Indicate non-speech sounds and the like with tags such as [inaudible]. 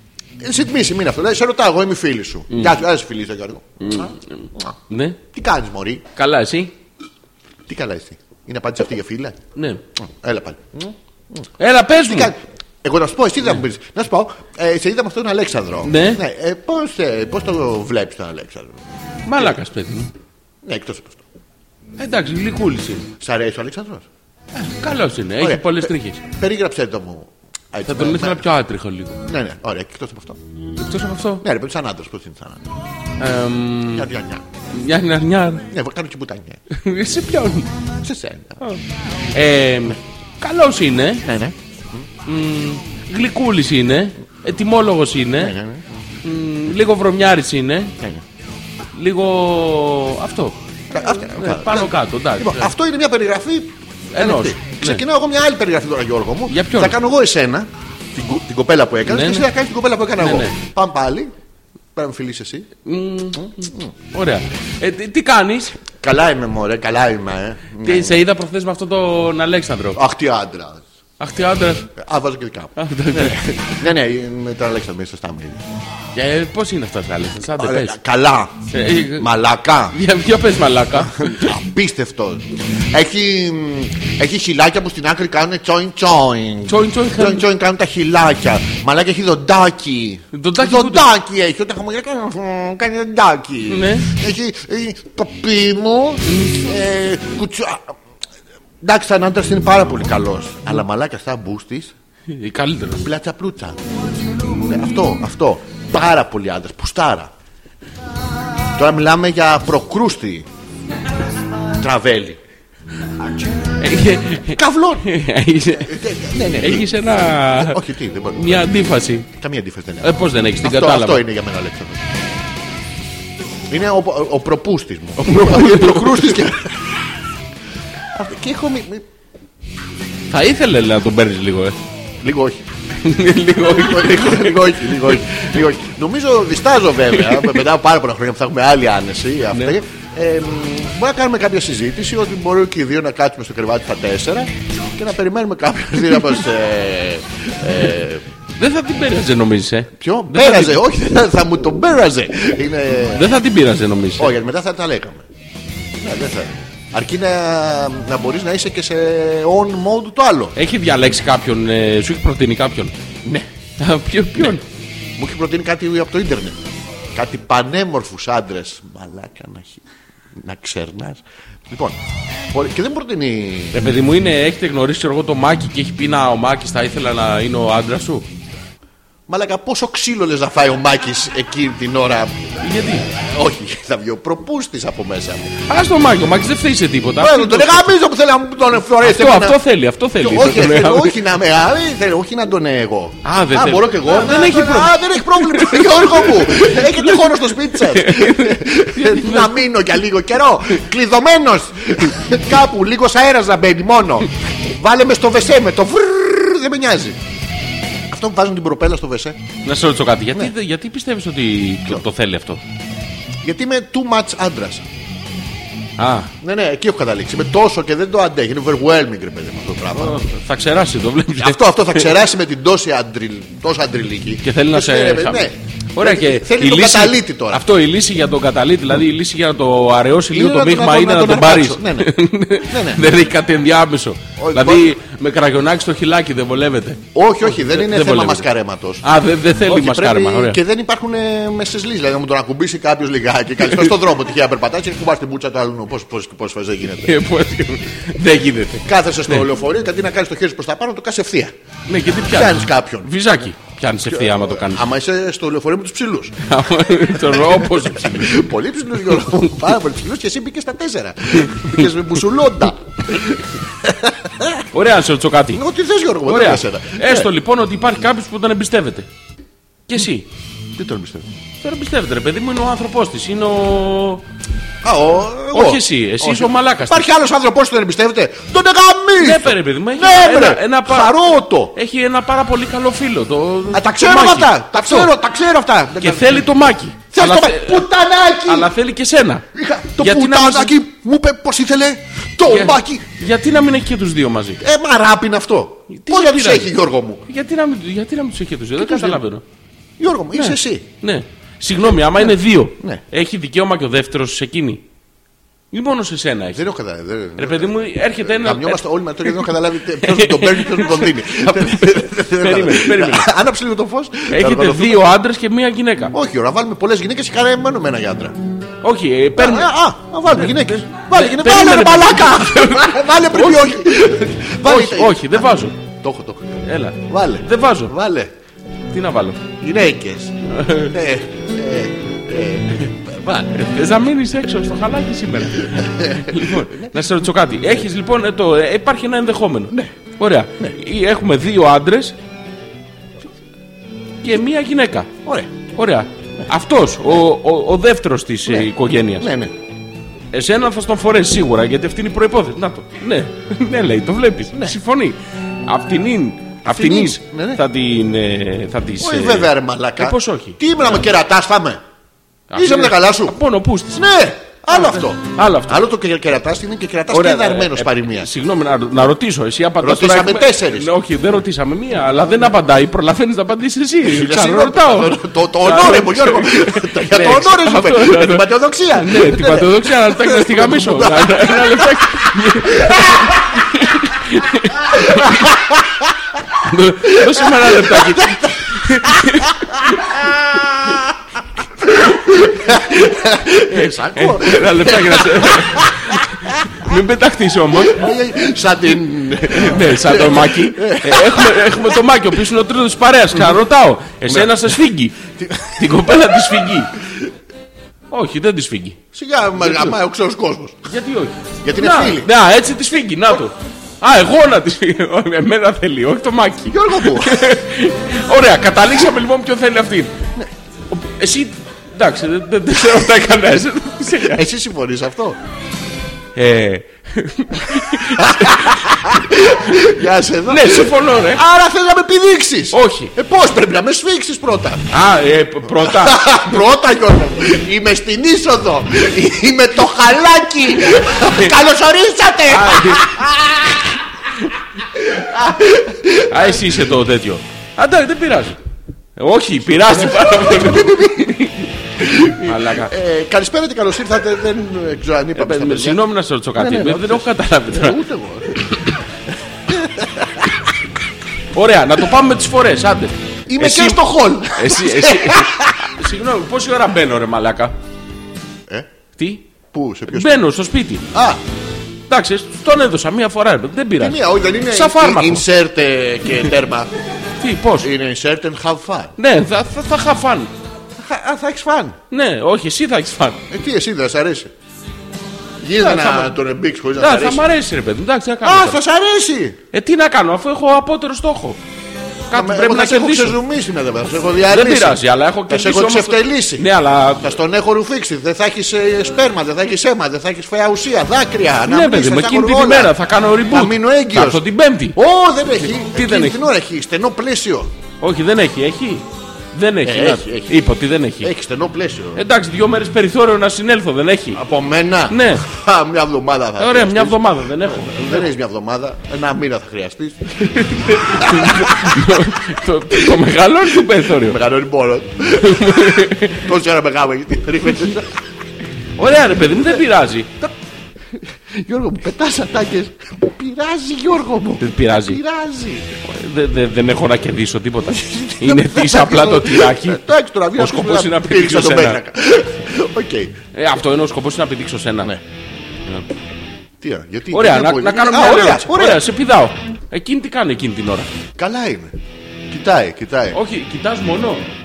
Εν συντμήσει, μην αυτό. Δηλαδή, σε ρωτάω, εγώ είμαι η φίλη σου. Γεια σου, άρεσε φίλη, Γιώργο. Μουα, μουα. Ναι. Τι κάνει, Μωρή, Καλά, εσύ. τι καλά είσαι. Είναι απάντηση αυτή για φίλα. Ναι. Μουα, Έλα πάλι. Έλα, πε Τι μου. κα- Εγώ να σου πω, εσύ δεν θα μου πει. Να σου πω, ε, σε είδα με αυτόν τον Αλέξανδρο. Ναι. ε, Πώ ε, πώς το βλέπει τον Αλέξανδρο. Μαλάκα, παιδί μου. Ναι, εκτό από αυτό. Εντάξει, γλυκούλη είναι. Σ' αρέσει ο Αλέξανδρος. Καλό είναι, έχει Ωραία. Ε, πολλέ Πε- τρίχε. Περίγραψέ το μου. Έτσι, Θα με- τον ήθελα με- πιο άτριχο λίγο. Ναι, ναι, ωραία, εκτό από αυτό. Εκτό από αυτό. Ναι, ρε παιδί, σαν άντρα, πώ είναι σαν άντρα. εμ, Μια δυο νιά. Μια νιαρνιά. Ναι, βα- κάνω και μπουτάνια. [laughs] Σε ποιον. Σε σένα. Καλό είναι. Ναι, ναι. Γλυκούλη είναι. Ετοιμόλογο ναι, ναι, είναι. ναι, μ, Λίγο βρωμιάρη είναι. ναι. Λίγο. Αυτό. Κα- αυτά, Ναι, αυτά. Πάνω κάτω, εντάξει. Λοιπόν, αυτό είναι μια περιγραφή Ναι. Ενός. ανοιχτή. Ναι. Ξεκινάω εγώ μια άλλη περιγραφή τώρα, Γιώργο μου. Για ποιον? Θα κάνω εγώ εσένα, την, κο- την κοπέλα που έκανε, Ναι, και εσύ ναι. θα κάνει την κοπέλα που έκανα Ναι, εγώ. ναι. Πάμε πάλι. Πρέπει να με φιλήσει εσύ. Ωραία. Ε, τι- Τι κάνει, Καλά είμαι, μωρέ, καλά είμαι. Ε. Ναι. σε είδα προχθέ με αυτόν τον Αλέξανδρο. Αχ, τι άντρα. Αχ, τι άντρα. Α, βάζω και δικά μου. ναι, ναι, με τον Αλέξανδρο, σωστά με είδες. Πώ Ε, είναι αυτά τα Αλέξανδρα, άντε Ωραία, πες. Καλά. Ε, ε, Μαλακά. Για, για πες μαλάκα. Απίστευτο. Έχει, μ, έχει χιλάκια που στην άκρη κάνουν τσόιν τσόιν. Τσόιν, τσόιν, τσόιν, τσόιν κάνουν τα χιλάκια. Μαλάκα έχει δοντάκι. Δοντάκι δοντάκι έχει. Όταν χαμογελάει κάνει, φου, κάνει δοντάκι. Ναι. Έχει ε, το πι μου. Ε, κουτσου... α, Εντάξει, σαν άντρα είναι πάρα πολύ καλό. Αλλά μαλάκα στα μπούστη, Ε, Καλύτερο. πλάτσα πλούτσα. Ναι, αυτό, αυτό. Πάρα πολύ άντρα. Πουστάρα. Τώρα μιλάμε για προκρούστη. Τραβέλι. Ε, Καβλόν. Ε, Έχει ένα. Όχι, τι, δεν μπορεί. Ναι, Μια αντίφαση. Καμία αντίφαση δεν Ε, έχω. Πώ δεν έχει, την Αυτό, αυτό κατάλαβα. είναι για μένα ο Αλέξανδρος. Είναι ο, ο, ο προπούστη μου. Ο προκρούστη και. [laughs] Αυτό- και έχω. μη- μη- Θα ήθελε λέει, να τον παίρνει λίγο, ε. Λίγο όχι. Λίγο. λίγο, λίγο όχι, λίγο όχι, λίγο όχι. Νομίζω διστάζω βέβαια με- μετά από πάρα πολλά χρόνια που θα έχουμε άλλη άνεση. Αυτά. Ναι. Ε, μ, μπορεί να κάνουμε κάποια συζήτηση ότι μπορεί και οι δύο να κάτσουμε στο κρεβάτι τα τέσσερα και να περιμένουμε κάποιον δύο να μας, ε, ε, Δεν θα την πέραζε, νομίζει, ε. Ποιο? Δεν θα πέραζε, την- όχι, θα, θα μου τον πέραζε. Είναι... Δεν θα την ε. πήραζε, νομίζει. όχι, γιατί μετά θα τα λέγαμε. Ναι, δεν θα. Αρκεί να, να μπορεί να είσαι και σε on mode το άλλο. Έχει διαλέξει κάποιον, ε, σου έχει προτείνει κάποιον. Ναι. Α, ποιο- Ποιον. Μου έχει προτείνει κάτι από το ίντερνετ. Κάτι πανέμορφου άντρε. Μαλάκα να, χει- να ξερνά. Λοιπόν, πολύ- και δεν μου προτείνει. Ρε Ε, παιδί μου, είναι, έχετε γνωρίσει εγώ το Μάκη και έχει πει να ο Μάκη θα ήθελα να είναι ο άντρα σου. Μαλάκα, πόσο ξύλο λε να φάει ο Μάκη εκείνη την ώρα. Γιατί. Όχι, θα βγει ο προπούστη από μέσα μου. Α το Μάκη, ο Μάκη δεν φταίει σε τίποτα. Μάλλον τον εγαμίζω που θέλει να μου τον φορέσει. Αυτό, αυτό θέλει, αυτό θέλει. Όχι, Δεν τον θέλω, έχω. όχι να με α, δεν θέλω, όχι να τον εγώ. Α, δεν θέλω. μπορώ και εγώ. Α, δεν Να- έχει να- πρόβλημα. Α, δεν έχει πρόβλημα, Γιώργο μου. Έχετε χώρο στο σπίτι σα. να μείνω για λίγο καιρό. Κλειδωμένο. Κάπου λίγο αέρα να μπαίνει μόνο. Βάλε με στο βεσέ με το βρρρρ, δεν με νοιάζει. Αυτό που βάζουν την προπέλα στο βεσέ. [laughs] Να σε ρωτήσω κάτι, Ναι. γιατί, δεν- γιατί πιστεύει ότι το, το θέλει αυτό. Γιατί είμαι too much άντρα. Α, Ναι, ναι, εκεί έχω καταλήξει. Είμαι τόσο και δεν το αντέχει. Είναι overwhelming, ρε παιδί μου αυτό το πράγμα. θα ξεράσει το βλέπει. αυτό, αυτό θα ξεράσει με την τόση αντριλ, τόσο αντριλική. Και θέλει να Και σε. ρε, χαμ- ναι. Ωραία Θέλει- και θέλει η τον καταλήτη τώρα. Αυτό η λύση για τον καταλήτη, δηλαδή η λύση για να το αραιώσει λίγο Είναι το να τον- να μείγμα τον- είναι να να τον τον πάρει. αρπάξω. Ναι, [laughs] ναι. Ναι, ναι. Δεν έχει κάτι ενδιάμεσο. Όχι, Δηλαδή με κραγιονάκι στο χιλάκι δεν βολεύεται. Όχι, όχι, δεν είναι δεν θέμα βολεύεται. μασκαρέματο. Α, δεν δεν θέλει μασκάρμα. Ωραία. [laughs] Και δεν υπάρχουν μεσε λύσει. Δηλαδή, να μου τον ακουμπήσει κάποιο λιγάκι. Καλησπέρα στον δρόμο, τυχαία περπατά και κουμπά την μπούτσα του άλλου. Πώ φορέ δεν γίνεται. Ε, πώς- Δεν γίνεται. Κάθεσαι στο λεωφορείο και αντί να κάνει το χέρι προ τα πάνω, το κάνει ευθεία. Ναι, και τι Πιάνει πιάνει. κάποιον. Βυζάκι. Πιάνει ευθεία άμα το κάνει. Άμα είσαι στο λεωφορείο με του ψηλού. [laughs] Τον ρόπο ναι. σου ψηλό. πολύ ψηλού, Γιώργο. μου, Πάρα πολύ ψηλού και εσύ μπήκε στα [laughs] τέσσερα. Μπήκε με μπουσουλόντα. Ωραία, να σε ρωτήσω κάτι. Ό,τι θε, Γιώργο, με τα Ωραία. τέσσερα. Έστω λοιπόν ότι υπάρχει κάποιο που τον εμπιστεύεται. Και εσύ. Ε, Τι τον πιστεύω. Τώρα εμπιστεύεται, ρε παιδί μου, είναι ο άνθρωπό τη. Είναι ο. Α, ο- εγώ. Όχι εσύ, εσύ είσαι ο μαλάκα. Υπάρχει άλλο άνθρωπο που τον εμπιστεύεται. Τον εγαμί! Ναι, παι, ρε παιδί μου, έχει Ναι, ένα- μπρε. ένα πα- Χαρότο. Έχει ένα πάρα πολύ καλό φίλο. Το... Α, τα το ξέρω Μάκη. αυτά. Τα Αυτό. ξέρω, τα ξέρω αυτά. Και θέλει το μάκι. Θέλει Αλλά το θε- πουτανάκι! Αλλά θέλει και σένα. Είχα- Το Γιατί να μας- πουτανάκι μου είπε πώ ήθελε. Το Για- μπάκι. Γιατί να μην έχει και του δύο μαζί. Ε, μαράπι είναι αυτό. Τι Πώ σε δεν του πειράζει. έχει, Γιώργο μου. Γιατί να μην, γιατί να μην του έχει και του δύο, δεν τους δύο. καταλαβαίνω. Γιώργο μου, είσαι εσύ. Ναι. Συγγνώμη, άμα είναι δύο, Ναι. έχει δικαίωμα και ο δεύτερο σε εκείνη. Ή μόνο σε σένα έχει. Δεν έχω καταλάβει. δεν- Ρε παιδί μου, έρχεται ένα. Γαμιόμαστε όλοι με το και δεν έχω καταλάβει ποιο τον παίρνει, ποιο τον [laughs] δίνει. Περίμενε, περίμενε. Άναψε λίγο το φω. Έχετε δύο άντρε και μία γυναίκα. Όχι, ώρα, βάλουμε πολλέ γυναίκε και χαρά μένουμε ένα άντρα. Όχι, ε, Α, παίρνουμε. α, α, βάλουμε γυναίκε. Βάλε γυναίκε. Βάλε Ναι, περίμενε, ρε παιδί. μαλάκα. [laughs] Βάλε πριν όχι. Βάλε, ε, Όχι, όχι, δεν βάζω. Το έχω, το έχω. Έλα. Βάλε. Δεν βάζω. Βάλε. Ναι, Τι να βάλω. Γυναίκε. [laughs] Θε Ε, να μείνει έξω στο χαλάκι [laughs] σήμερα. λοιπόν, να σε ρωτήσω κάτι. Έχει λοιπόν. ε, το, ε, υπάρχει ένα ενδεχόμενο. Ναι. Ωραία. Ή Έχουμε δύο άντρε και μία γυναίκα. Ωραία. Ωραία. Αυτό, ο, ο, ε, ο δεύτερο τη Ναι. οικογένεια. Ναι, ναι. Εσένα θα τον φορέσει σίγουρα γιατί αυτή είναι η προπόθεση. Να το. [laughs] Ναι, ναι, λέει, το βλέπει. Συμφωνεί. Απ' την ίν. Απ' την ίν, εις ναι, ναι. θα την. ε, θα της, Όχι, ε, βέβαια, ρε μαλάκα. ε, πώς όχι. Τι ήμουν με κερατά, φάμε. αυτή Είσαι με είναι- τα καλά σου. Α, Πόνο, πού στις. Ναι, άλλο αυτό. Άλλο αυτό. Άλλο το κερατά είναι και κερατά και Ωραία, δαρμένο ε, ε, παροιμία. Συγγνώμη, να, να ρωτήσω. Εσύ απαντάς Ρωτήσαμε τώρα, έχουμε- τέσσερις. Ναι, όχι, δεν ρωτήσαμε μία, αλλά δεν απαντάει. Προλαβαίνει να απαντήσει εσύ. συγγνώμη, Ξαναρωτάω. το- το ονόρε μου, Γιώργο. Το- για το ονόρε σου, ναι. αυτό, με- ναι, με την ναι. πατεοδοξία. Ναι, την πατοδοξία να φτιάξει να τη γαμίσω. Ναι. Να- να- Ένα [laughs] λεπτάκι. Δώ- Δώσε μου ένα λεπτάκι. Ε, σ' ακούω. Ένα λεπτάκι να σε. Μην πεταχτείς όμως Σαν την. Ναι, σαν το Μάκη. Ε, έχουμε, έχουμε το Μάκη, ο οποίο είναι ο τρίτο τη παρέα. Ξαναρωτάω. Ναι. Εσένα σε σφίγγει. Την κοπέλα τη σφίγγει. Όχι, δεν τη σφίγγει. Σιγά, μα γαμάει ο ξένο κόσμο. Γιατί όχι. Γιατί είναι Να, φίλη. Να, έτσι τη σφίγγει, να το. Α, εγώ να τη σφίγγει. Όχι, Εμένα θέλει, όχι το Μάκη. Γιώργο μου. Ωραία, καταλήξαμε λοιπόν ποιον θέλει αυτή. Ναι. Ο- Εσύ. Εντάξει, δεν δεν- δεν ξέρω αν τα έκανα. [laughs] εσύ, δεν σε νοιάζει. Εσύ συμφωνεί αυτό. Ε, Γεια σε εδώ. Ναι, συμφωνώ, ρε. Άρα θε να με πηδήξει. Όχι. Ε, Πώ πρέπει να με σφίξει πρώτα. [laughs] Α, ε, π- πρώτα. Πρώτα Γιώργο μου. Είμαι στην είσοδο. Είμαι το χαλάκι. Ναι. Καλωσορίσατε. Α, εσύ είσαι το τέτοιο. Αντάξει, δεν πειράζει. Ε, Όχι, πειράζει πάρα πολύ. [laughs] Μαλάκα. Ε, Καλησπέρα και καλώ ήρθατε. Δεν ε, ξέρω αν Ε, είπαμε. παιδί στα μου, παιδιά. Συγγνώμη να σε ρωτήσω κάτι. Ναι, ναι, Ε, Δεν έχω καταλάβει Ε, τώρα. Ούτε εγώ. Ωραία, να το πάμε με τι φορέ, άντε. Είμαι Εσύ- Ε, και στο χολ. Εσύ, [laughs] εσύ. Συγγνώμη, πόση ώρα μπαίνω, ρε Μαλάκα. Ε? Τι. Πού, σε ποιο Μπαίνω στο σπίτι. Α, Εντάξει, τον έδωσα μία φορά, ρε παιδί, δεν τι πειράζει. μία, όχι, δεν είναι. Σαν φάρμακο. Insert ε, και τέρμα. Τι, πώ. Είναι insert and have fun. Ναι, θα, θα, θα είχα φαν. Α, θα έχει fun. Ναι, όχι, εσύ θα έχει φαν. Ε, τι εσύ δεν σ' αρέσει. Γίνεται Ναι, θα να μ' τον εμπίξει χωρί να Ναι, σ' θα μ' αρέσει. αρέσει, ρε παιδί. Εντάξει, τι να κάνω. Α, τώρα. θα σ' αρέσει. Ε, τι να κάνω, αφού έχω απότερο στόχο. Κάτι Μα, πρέπει εγώ να θα σε έχω κερδίσω. ξεζουμίσει μετά. Θα σε έχω Δεν διαλύσει. πειράζει, αλλά έχω Θα σε κερδίσει. έχω όμως το- ξεφτελίσει. Ναι, αλλά. Θα στον έχω ρουφήξει. Δεν θα έχει σπέρμα, δεν θα έχει αίμα, δεν θα έχει φαία ουσία, δάκρυα. Ναι, παιδί, με εκείνη την ημέρα θα κάνω reboot. Θα μείνω έγκυος. Θα έρθω την Πέμπτη. Ω, δεν έχει. Εκείνη δεν έχει. Την ώρα έχει στενό πλαίσιο. Όχι, δεν έχει, έχει. Δεν έχει. Ε, να- έχει, έχει. Είπα ότι δεν έχει. Έχει στενό πλαίσιο. Εντάξει, δύο μέρε περιθώριο να συνέλθω, δεν έχει. Από μένα. Ναι. Α, μια εβδομάδα θα Ωραία, χρειαστείς. μια εβδομάδα δεν έχω. Δεν έχει μια εβδομάδα. Ένα μήνα θα χρειαστεί. το, το, το μεγάλο είναι το περιθώριο. Με κανόνι [laughs] πόρο. Τόση ώρα μεγάλο γιατί ρίχνεται. Ωραία, ρε παιδί μου, δεν πειράζει. Γιώργο μου, πετά ατάκε. Πειράζει, Γιώργο μου. Δεν πειράζει. Πειράζει. Δε- δε- δεν έχω να κερδίσω [laughs] τίποτα. είναι τη απλά το τυράκι. Εντάξει, τώρα βγαίνει. Ο σκοπός είναι να πηδήξω τον σένα. πίνακα. Οκ. Ε, αυτό είναι ο σκοπό να πηδήξω σένα. Ναι. Τι, α, γιατί. Ωραία, γιατί να, μπορεί- να κάνω Α, μια ωραία, ερώτηση. ωραία. Ωραία, σε πηδάω. Εκείνη τι κάνει εκείνη την ώρα. Καλά είναι. Κοιτάει, κοιτάει. Όχι, κοιτά μόνο.